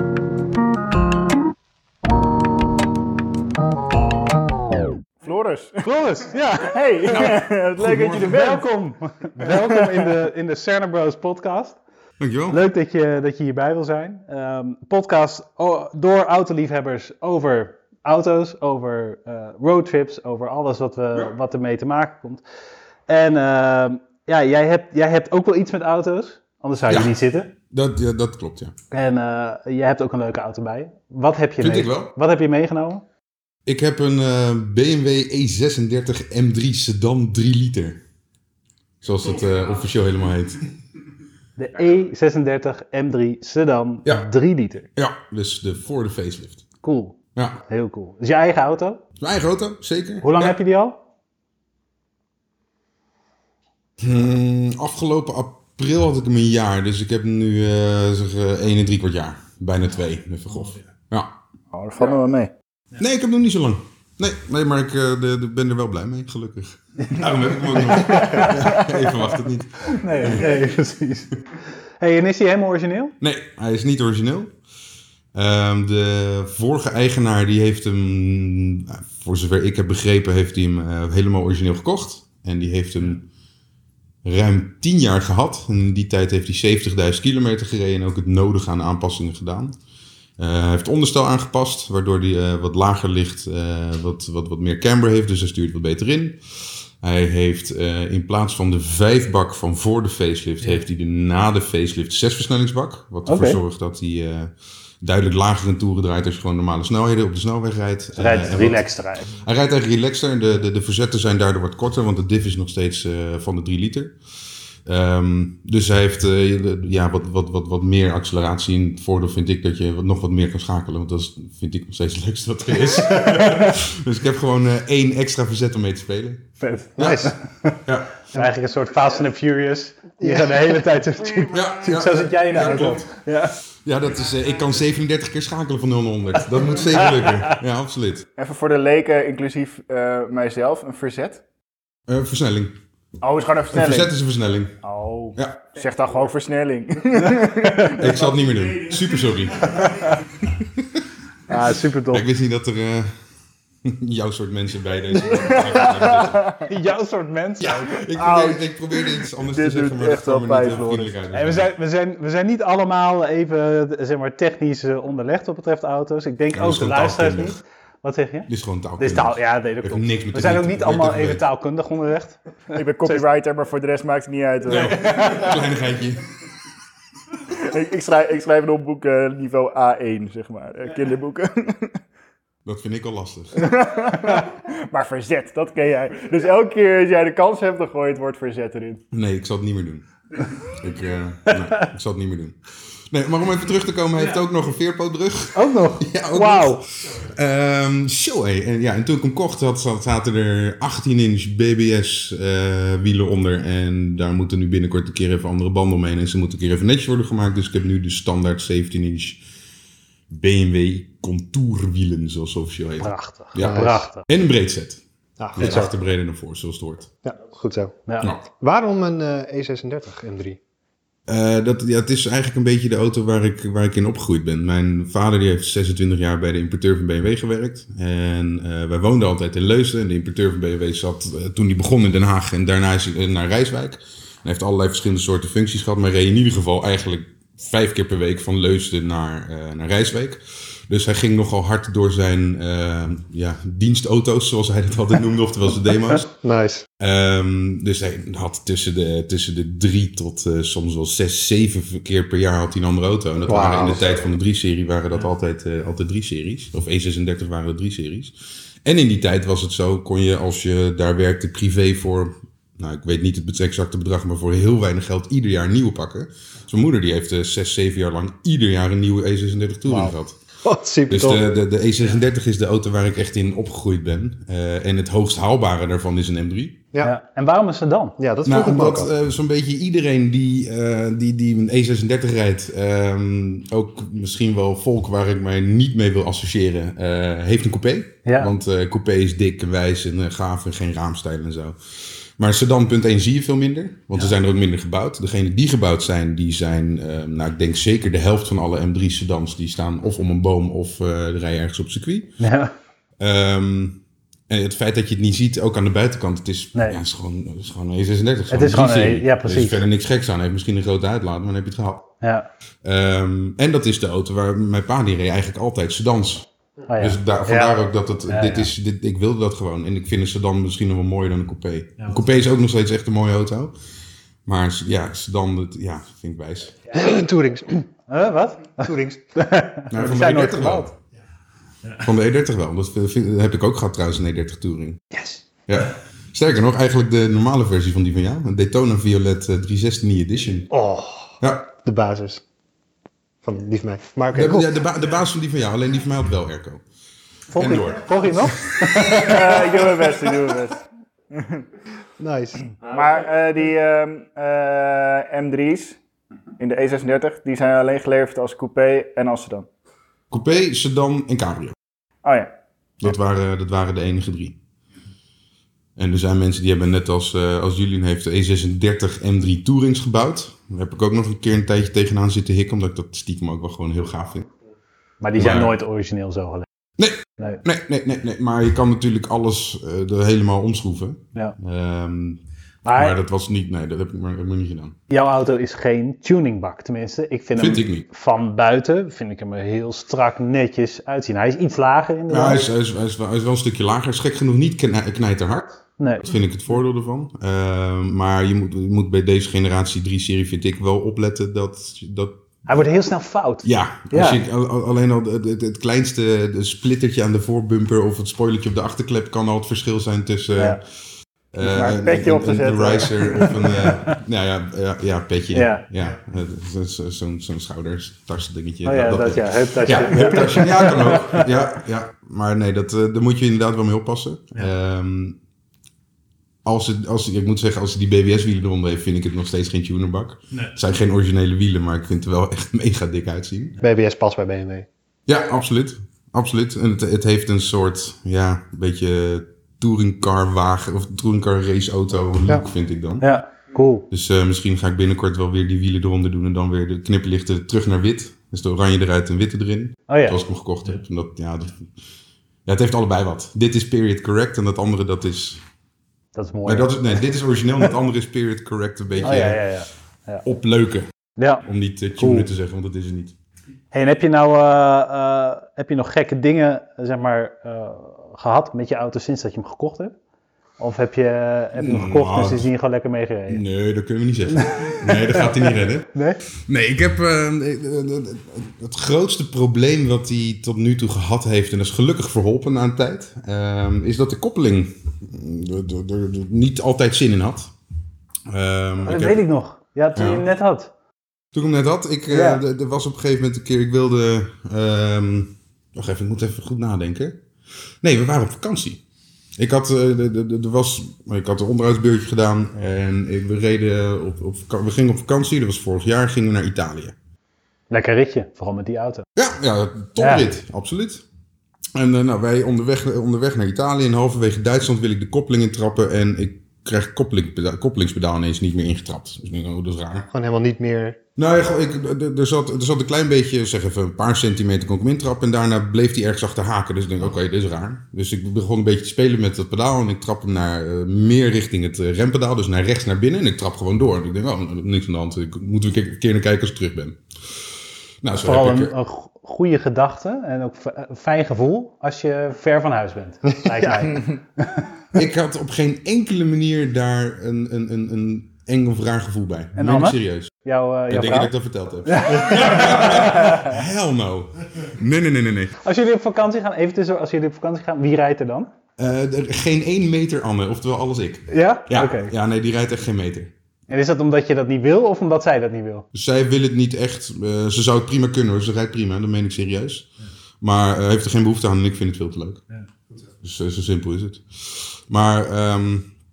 Floris. Floris, ja. Hey, het leuk dat je er bent. Welkom. Welkom in de, in de Cerner Bros podcast. Dankjewel. Leuk dat je, dat je hierbij wil zijn. Ehm, podcast o- door autoliefhebbers over auto's, over eh, roadtrips, over alles wat, we, wat ermee te maken komt. En ehm, ja, jij hebt, jij hebt ook wel iets met auto's, anders zou je Ja. niet zitten. Dat, ja, dat klopt, ja. En eh jij hebt ook een leuke auto bij je. Wat heb je, Vind ik mee- wel. Wat heb je meegenomen? Ik heb een eh, BMW E36 M3 sedan 3 liter. Zoals dat eh, officieel helemaal heet. De E E36 M3 Sedan Ja. 3 liter. Ja, dus de, voor de facelift. Cool. Ja, Heel cool. Dus je eigen auto? is mijn eigen auto, zeker. Hoe lang Ja. heb je die al? Hmm, afgelopen april had ik hem een jaar, dus ik heb hem nu eh zeg, eh, 1 en drie kwart jaar. Bijna twee, even grof. Ja. Oh, daar vallen we mee. Nee, ik heb hem nog niet zo lang. Nee, nee maar ik eh, de- de- ben er wel blij mee, gelukkig. Daarom heb ik hem ook nog. Ik verwacht het niet. Nee, nee precies. hey, en is die helemaal origineel? Nee, hij is niet origineel. Ehm, de vorige eigenaar die heeft hem, nou, voor zover ik heb begrepen, heeft hij hem eh, helemaal origineel gekocht. En die heeft hem ruim 10 jaar gehad. En in die tijd heeft hij 70.000 kilometer gereden en ook het nodige aan aanpassingen gedaan. Eh, hij heeft het onderstel aangepast, waardoor hij eh, wat lager ligt, eh, wat, wat, wat meer camber heeft, dus hij stuurt wat beter in. Hij heeft eh, in plaats van de vijfbak van voor de facelift, heeft hij de na de facelift zesversnellingsbak. Wat ervoor Oké. zorgt dat hij eh, duidelijk lager in toeren draait als je gewoon normale snelheden op de snelweg rijdt. Ze rijdt Eh, en wat- relaxed rijden. hij rijdt eigenlijk relaxter. De, de, de verzetten zijn daardoor wat korter, want de diff is nog steeds eh, van de 3 liter. Ehm, dus hij heeft eh, de- ja, wat, wat, wat, wat meer acceleratie. En het voordeel vind ik dat je wat- nog wat meer kan schakelen. Want dat is, vind ik nog steeds het leukste wat er is. dus ik heb gewoon eh, één extra verzet om mee te spelen. Vet. Nice. Ja, Het is Eigenlijk een soort Fast and the Furious. Je gaat de hele tijd er naartoe. ja, Zo zit jij in de ja, auto. klopt. Ja, dat is, eh, ik kan 37 keer schakelen van 0 naar 100. Dat moet zeker lukken. Ja, absoluut. Even voor de leken, inclusief eh, mijzelf, een verzet. Eh, versnelling. Oh, het is gewoon een Een versnelling. verzet is een versnelling. Oh, Ja, zeg dan gewoon versnelling. ik zal het niet meer doen. Super sorry. Ah, super Ja, tof. ik wist niet dat er eh, jouw soort mensen bij deze podcast waren. Jouw soort mensen. Ja, ik probeerde, ik probeerde iets anders Dit te zeggen, doet maar dat echt kwam wel er niet, pijn, eh, Floris. vriendelijk uit. En we, zijn, we, zijn, we zijn niet allemaal even eh, zeg maar, technisch eh, onderlegd wat betreft auto's. Ik denk Ja, dat ook is de gewoon luisteraars niet. taalkundig. Wat zeg je? Dit is gewoon taal. Dit is taal, ja, nee, dat Heeft klopt. niks met We de zijn ook wind- niet allemaal wind- even taalkundig onderlegd. Ik ben copywriter, maar voor de rest maakt het niet uit. hoor. Kleinigheidje. Ik, ik, schrijf, ik schrijf een opboek eh, niveau A1, zeg maar. eh, kinderboeken. Dat vind ik al lastig. maar verzet, dat ken jij. Dus elke keer als jij de kans hebt, dan gooi je het woord verzet erin. Nee, ik zal het niet meer doen. Ik, eh, nee, ik zal het niet meer doen. Nee, maar om even terug te komen, hij heeft ook nog een veerpootbrug. Ook nog. Ja, ook Wauw. nog. Ehm, zo, hé. En, ja, en toen ik hem kocht, had, zat- zaten er 18-inch BBS-wielen eh, onder. En daar moeten nu binnenkort een keer even andere banden omheen. En ze moeten een keer even netjes worden gemaakt. Dus ik heb nu de standaard 17-inch BMW contourwielen, zoals ze officieel heet. Prachtig. Ja. Prachtig. En een breedset. Ah, goed Dus zo. achterbreder naar voor, zoals het hoort. Ja, goed zo. Ja. Nou. Waarom een eh, E36 M3? Eh, dat, ja, het is eigenlijk een beetje de auto waar ik, waar ik in opgegroeid ben. Mijn vader die heeft 26 jaar bij de importeur van BMW gewerkt. En eh, wij woonden altijd in Leusden. En de importeur van BMW zat eh, toen hij begon in Den Haag en daarna is hij eh, naar Rijswijk. Hij heeft allerlei verschillende soorten functies gehad. Maar reed in ieder geval eigenlijk vijf keer per week van Leusden naar, eh, naar Rijswijk. Dus hij ging nogal hard door zijn eh, ja, dienstauto's, zoals hij dat altijd noemde, oftewel zijn demo's. Nice. Ehm, dus hij had tussen de, tussen de drie tot eh, soms wel zes, zeven keer per jaar had hij een andere auto. En dat waren in de tijd van de drie serie waren dat altijd, eh, altijd drie series. Of E36 waren dat drie series. En in die tijd was het zo, kon je als je daar werkte privé voor, nou ik weet niet het exacte bedrag, maar voor heel weinig geld ieder jaar een nieuwe pakken. Zijn moeder die heeft eh, zes, zeven jaar lang ieder jaar een nieuwe E36 Touring gehad. Wat super Dus tof. de, de, de E36 is de auto waar ik echt in opgegroeid ben. Eh, en het hoogst haalbare daarvan is een M3. Ja. Ja. En waarom een sedan? Ja, dat vroeg Nou, ik me ook omdat al. eh, zo'n beetje iedereen die, eh, die, die een E36 rijdt, ehm, ook misschien wel volk waar ik mij niet mee wil associëren, eh, heeft een coupé. Ja. Want eh, coupé is dik en wijs en eh, gaaf en geen raamstijl en zo. Maar sedan punt 1 zie je veel minder, want er zijn er ook minder gebouwd. Degene die gebouwd zijn, die zijn, eh, nou ik denk zeker de helft van alle M3 sedans, die staan of om een boom of eh rijden ergens op circuit. Ja. Ehm, en het feit dat je het niet ziet, ook aan de buitenkant, het is, Nee. ja, het is, gewoon, het is gewoon een E36. Het is gewoon een- E- ja, precies. Er is verder niks geks aan. Hij heeft misschien een grote uitlaat, maar dan heb je het gehad. ja. Ehm, en dat is de auto waar mijn pa die reed eigenlijk altijd sedans. Oh, ja. Dus daar, vandaar Ja. ook dat het, Ja, dit ja. is, dit, ik wilde dat gewoon. En ik vind een sedan misschien nog wel mooier dan een coupé. een coupé is ook nog steeds echt een mooie auto. Maar ja, sedan, dat, ja, vind ik wijs. Toerings. Huh, wat? Toerings. Nou, die van zijn de nooit E30 wel. Van de E30 wel. Dat vind- dat heb ik ook gehad trouwens, een E30 Touring. Yes. Ja. Sterker nog, eigenlijk de normale versie van die van jou. Een Daytona Violet eh, 316 E-Edition. Oh, Ja, de basis. Van lief mij. Maar oké, de, cool. ja, de, ba- de baas van die van jou. Alleen die van mij had wel airco. Volg En je, door. volg je nog? Eh, ik doe mijn best, ik doe mijn best. Nice. Maar eh, die ehm, eh, M3's in de E36, die zijn alleen geleverd als coupé en als sedan. Coupé, sedan en cabrio. Oh ja, Dat waren, dat waren de enige drie. En er zijn mensen die hebben net als, eh als Julian heeft de E36 M3 Tourings gebouwd. Daar heb ik ook nog een keer een tijdje tegenaan zitten hikken. Omdat ik dat stiekem ook wel gewoon heel gaaf vind. Maar die zijn Maar- nooit origineel zo geleverd. Nee, nee, nee. nee. Maar je kan natuurlijk alles eh, er helemaal omschroeven. Ja. Ehm, Maar, maar dat was niet... Nee, dat heb ik maar, heb ik maar niet gedaan. jouw auto is geen tuningbak. Tenminste, ik vind Vind hem ik niet. van buiten vind ik hem er heel strak netjes uitzien. Hij is iets lager in de Ja, Nou, hij is, hij, is, hij, is wel, hij is wel een stukje lager. Is gek genoeg niet knij- knijterhard. Nee. Dat vind ik het voordeel ervan. Ehm, maar je moet, je moet bij deze generatie 3-serie, vind ik, wel opletten dat... dat Hij wordt heel snel fout. ja, Ja. Als je, al- al- alleen al het, het- het kleinste de splittertje aan de voorbumper... of het spoilertje op de achterklep kan al het verschil zijn tussen... Ja. eh, Maar een een- petje een- op te een- zetten. Een riser of een... eh, nou ja, ja, ja, petje. Ja. Ja. Eh, dat is, eh, Zo'n zo'n schouderstas dingetje. Oh ja, dat ja, heup, dat Ja, ja. huptasje. Ja, kan ook. Ja, ja. Maar nee, dat, eh, daar moet je inderdaad wel mee oppassen. Ehm, als het, als, ik moet zeggen, als het die BBS-wielen eronder heeft, vind ik het nog steeds geen tunerbak. Het zijn geen originele wielen, maar ik vind het er wel echt mega dik uitzien. BBS past bij BMW. Ja, absoluut. Absoluut. En het, het heeft een soort, ja, een beetje touringcar-wagen of touringcar raceauto look, Ja. vind ik dan. Ja, cool. Dus eh, misschien ga ik binnenkort wel weer die wielen eronder doen en dan weer de knipperlichten terug naar wit. Dus de oranje eruit en witte erin. Oh ja. Zoals ik hem gekocht heb. En dat, ja, dat, ja, het heeft allebei wat. Dit is period correct en dat andere dat is... Oh, Dat is mooi. Nee, dat is, nee dit is origineel en dat andere is period correct een beetje Oh ja, ja, ja. eh, opleuken. ja. Om niet uh, Cool. te zeggen, want dat is het niet. Hey, en heb je nou eh, eh, heb je nog gekke dingen eh, zeg maar, eh, gehad met je auto sinds dat je hem gekocht hebt? Of heb je, eh, heb je hem gekocht Nou, en sindsdien gewoon lekker meegereden? Nee, dat kunnen we niet zeggen. Nee, dat gaat hij niet redden. Nee? Nee, ik heb eh, eh, eh, het grootste probleem wat hij tot nu toe gehad heeft, en dat is gelukkig verholpen na een tijd, ehm, is dat de koppeling eh, er- er- er- er niet altijd zin in had. Ehm, ik Dat heb- weet ik nog. Ja, toen Ja. je hem net had. Toen ik hem net had, ik, eh, Ja. d- er was op een gegeven moment een keer, ik wilde... ehm wacht even, ik moet even goed nadenken. Nee, we waren op vakantie. Ik had, eh, de- de- de- er was, ik had een onderhoudsbeurtje gedaan en ik, we, reden op, op, vaka- we gingen op vakantie. Dat was vorig jaar, gingen we naar Italië. Lekker ritje, vooral met die auto. Ja, ja toprit, absoluut. En eh, nou, wij onderweg, onderweg naar Italië en halverwege Duitsland wil ik de koppeling intrappen en ik krijg koppeling, koppelingspedaal ineens niet meer ingetrapt. Dus ik denk, oh, dat is raar. Gewoon helemaal niet meer. Nou ja, ik, d- d- er, zat, er zat een klein beetje, zeg even een paar centimeter kon ik hem intrappen. En daarna bleef hij ergens achter haken. Dus ik denk, oké, dit is raar. Dus ik begon een beetje te spelen met dat pedaal. En ik trap hem naar, eh, meer richting het eh, rempedaal. Dus naar rechts naar binnen. En ik trap gewoon door. En ik denk, oh, niks aan de hand. Ik moet weer een keer naar kijken als ik terug ben. Nou, zo Vooral heb ik, een, een go- goede gedachte en ook fe- een fijn gevoel als je ver van huis bent. Lijkt mij. ik had op geen enkele manier daar een, een, een, een eng of raar gevoel bij. En Anne? serieus. Jouw, eh, Ik jouw denk dat vrouw. ik dat verteld heb. Hell no. Nee, nee, nee, nee. nee. Als jullie op vakantie gaan, even tussen, als jullie op vakantie gaan, wie rijdt er dan? Eh, er- geen één meter Anne, oftewel alles ik. Ja? Ja, Oké. ja, nee, die rijdt echt geen meter. En is dat omdat je dat niet wil of omdat Dus zij dat niet wil? Zij wil het niet echt. eh, ze zou het prima kunnen hoor, ze rijdt prima, dat meen ik serieus. Maar eh, heeft er geen behoefte aan en ik vind het veel te leuk. Dus eh, zo simpel is het. Maar ehm,